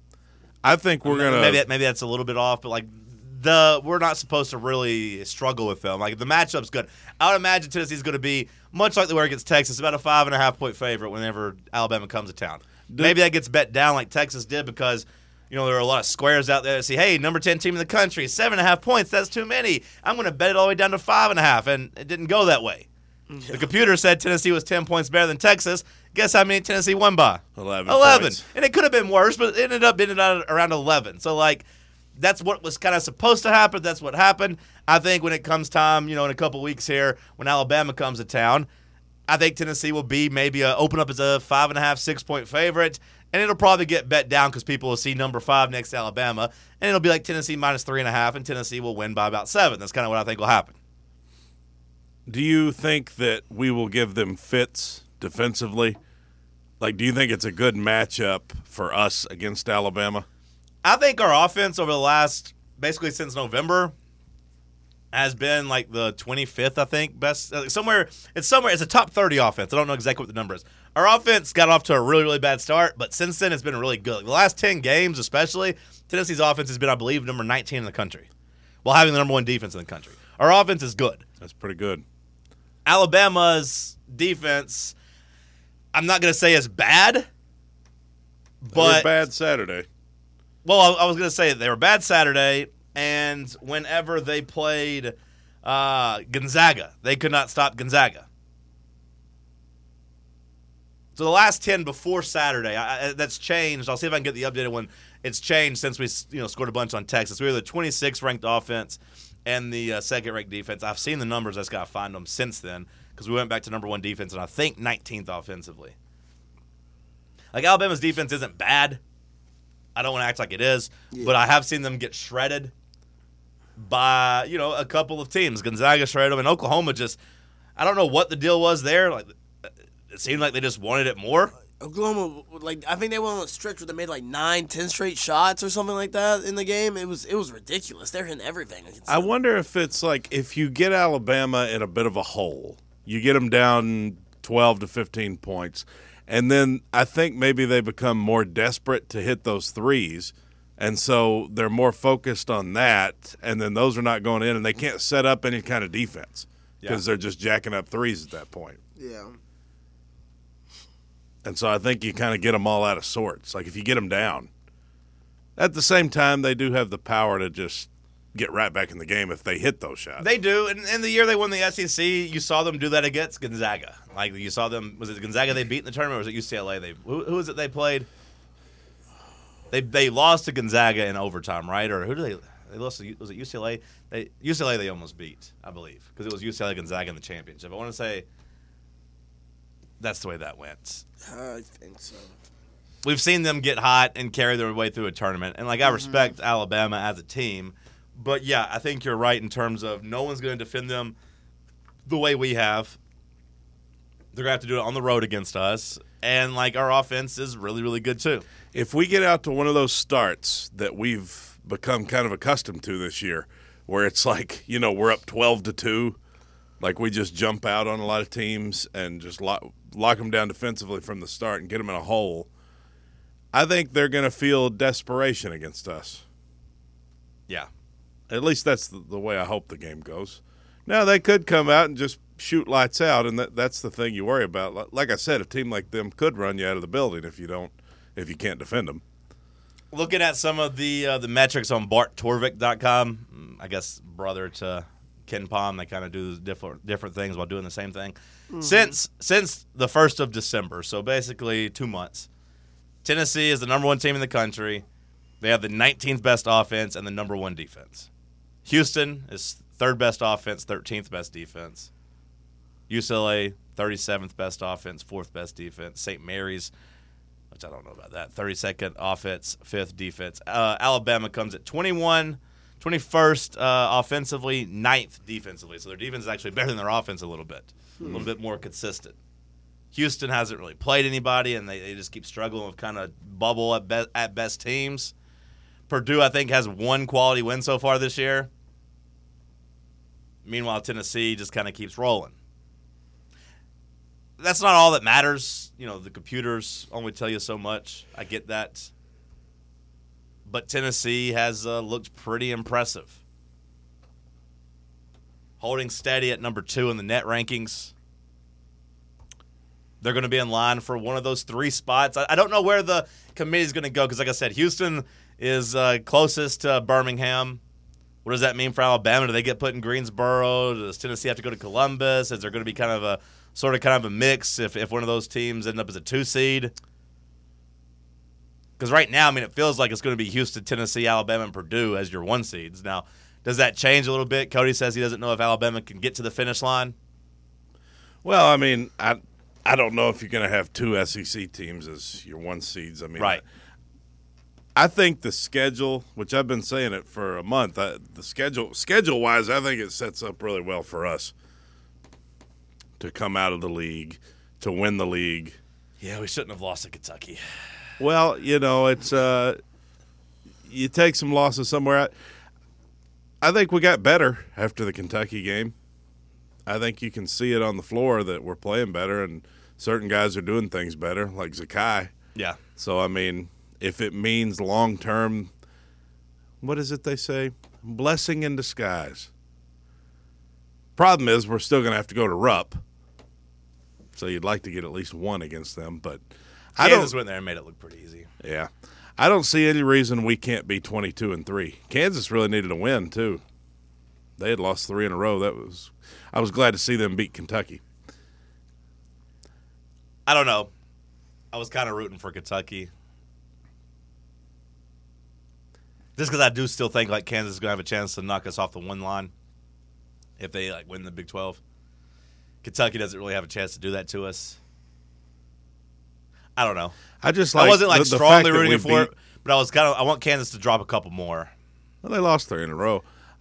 I think we're going to maybe that, maybe that's a little bit off, but like the we're not supposed to really struggle with them. Like the matchup's good. I would imagine Tennessee's going to be much like they were against Texas, about a five and a half point favorite whenever Alabama comes to town. maybe that gets bet down like Texas did because You know, there are a lot of squares out there that say, hey, number 10 team in the country, seven and a half points, that's too many. I'm going to bet it all the way down to five and a half. And it didn't go that way. The computer said Tennessee was 10 points better than Texas. Guess how many Tennessee won by? 11 points. And it could have been worse, but it ended up being around around 11. So, like, that's what was kind of supposed to happen. That's what happened. I think when it comes time, you know, in a couple weeks here, when Alabama comes to town, I think Tennessee will be maybe uh open up as a five and a half, six point favorite, and it'll probably get bet down because people will see number five next to Alabama, and it'll be like Tennessee minus three and a half, and Tennessee will win by about seven. That's kind of what I think will happen. Do you think that we will give them fits defensively? Like, do you think it's a good matchup for us against Alabama? I think our offense over the last basically since November has been like the 25th, I think, best uh, somewhere. It's somewhere. It's a top 30 offense. I don't know exactly what the number is. Our offense got off to a really really bad start, but since then it's been really good. The last 10 games, especially Tennessee's offense has been, I believe, number 19 in the country, while having the number one defense in the country. Our offense is good. That's pretty good. Alabama's defense, I'm not gonna say is bad, They were but bad Saturday. well, I, I was gonna say they were bad Saturday, and whenever they played uh, Gonzaga, they could not stop Gonzaga. So the last ten before Saturday, I, I, that's changed. I'll see if I can get the updated one. It's changed since we you know scored a bunch on Texas. We were the 26th ranked offense and the uh, second ranked defense. I've seen the numbers. I just gotta find them since then because we went back to number one defense and I think 19th offensively. Like Alabama's defense isn't bad. I don't want to act like it is, but I have seen them get shredded by you know a couple of teams. Gonzaga shredded them, and Oklahoma just I don't know what the deal was there. Like it seemed like they just wanted it more. Oklahoma, like I think they went on a stretch where they made like nine, ten straight shots or something like that in the game. It was it was ridiculous. They're hitting everything. against I them. wonder if it's like if you get Alabama in a bit of a hole, you get them down 12 to 15 points, and then I think maybe they become more desperate to hit those threes. And so they're more focused on that, and then those are not going in, and they can't set up any kind of defense because they're just jacking up threes at that point. yeah. And so I think you kind of get them all out of sorts. Like if you get them down, at the same time, they do have the power to just get right back in the game if they hit those shots. They do, and in the year they won the SEC, you saw them do that against Gonzaga. Like you saw them, was it Gonzaga they beat in the tournament, or was it UCLA? They who, who was it they played? They they lost to Gonzaga in overtime, right? Or who do they? They lost. To, U- was it UCLA? They UCLA they almost beat, I believe, because it was UCLA Gonzaga in the championship. I want to say that's the way that went. I think so. we've seen them get hot and carry their way through a tournament. And like I respect Alabama as a team, but yeah, I think you're right in terms of no one's going to defend them the way we have. They're going to have to do it on the road against us. And like our offense is really really good too. if we get out to one of those starts that we've become kind of accustomed to this year, where it's like, you know, we're up 12 to 2, like we just jump out on a lot of teams and just lock, lock them down defensively from the start and get them in a hole, I think they're going to feel desperation against us. Yeah. At least that's the, the way I hope the game goes. Now, they could come out and just shoot lights out, and that, that's the thing you worry about. Like, like I said, a team like them could run you out of the building if you don't, if you can't defend them. Looking at some of the uh, the metrics on barttorvik.com, mm, I guess brother to Ken Palm, they kind of do different different things while doing the same thing. Since since the 1st of December, so basically 2 months. Tennessee is the number 1 team in the country. They have the 19th best offense and the number 1 defense. Houston is third best offense, 13th best defense. UCLA 37th best offense, fourth best defense. St. Mary's which I don't know about that. 32nd offense, 5th defense. Uh, Alabama comes at 21, 21st uh, offensively, 9th defensively. So their defense is actually better than their offense a little bit, a little bit more consistent. Houston hasn't really played anybody, and they, they just keep struggling with kind of bubble at, be- at best teams. Purdue, I think, has one quality win so far this year. Meanwhile, Tennessee just kind of keeps rolling that's not all that matters. You know, the computers only tell you so much. I get that. But Tennessee has uh, looked pretty impressive. Holding steady at number two in the net rankings. They're going to be in line for one of those three spots. I, I don't know where the committee is going to go because, like I said, Houston is uh, closest to Birmingham. What does that mean for Alabama? Do they get put in Greensboro? Does Tennessee have to go to Columbus? Is there going to be kind of a sort of kind of a mix if, if one of those teams end up as a two seed? Because right now, I mean, it feels like it's going to be Houston, Tennessee, Alabama, and Purdue as your one seeds. Now, does that change a little bit? Cody says he doesn't know if Alabama can get to the finish line. Well, I mean, I I don't know if you're going to have two SEC teams as your one seeds. I mean, Right. I think the schedule, which I've been saying it for a month, I, the schedule schedule wise, I think it sets up really well for us to come out of the league, to win the league. Yeah, we shouldn't have lost to Kentucky. Well, you know, it's uh, you take some losses somewhere. I, I think we got better after the Kentucky game. I think you can see it on the floor that we're playing better, and certain guys are doing things better, like Zakai. Yeah. So I mean, if it means long term, what is it they say? Blessing in disguise. Problem is, we're still going to have to go to Rupp. So you'd like to get at least one against them, but I Kansas don't. went there and made it look pretty easy. Yeah, I don't see any reason we can't be twenty-two and three. Kansas really needed a win too. They had lost three in a row. That was, I was glad to see them beat Kentucky. I don't know. I was kind of rooting for Kentucky. Just because I do still think like Kansas is going to have a chance to knock us off the one line if they like win the Big Twelve. Kentucky doesn't really have a chance to do that to us. I don't know. I just like I wasn't like the- the fact strongly that we rooting for beat- it, but I was kind of. I want Kansas to drop a couple more. Well, they lost three in a row.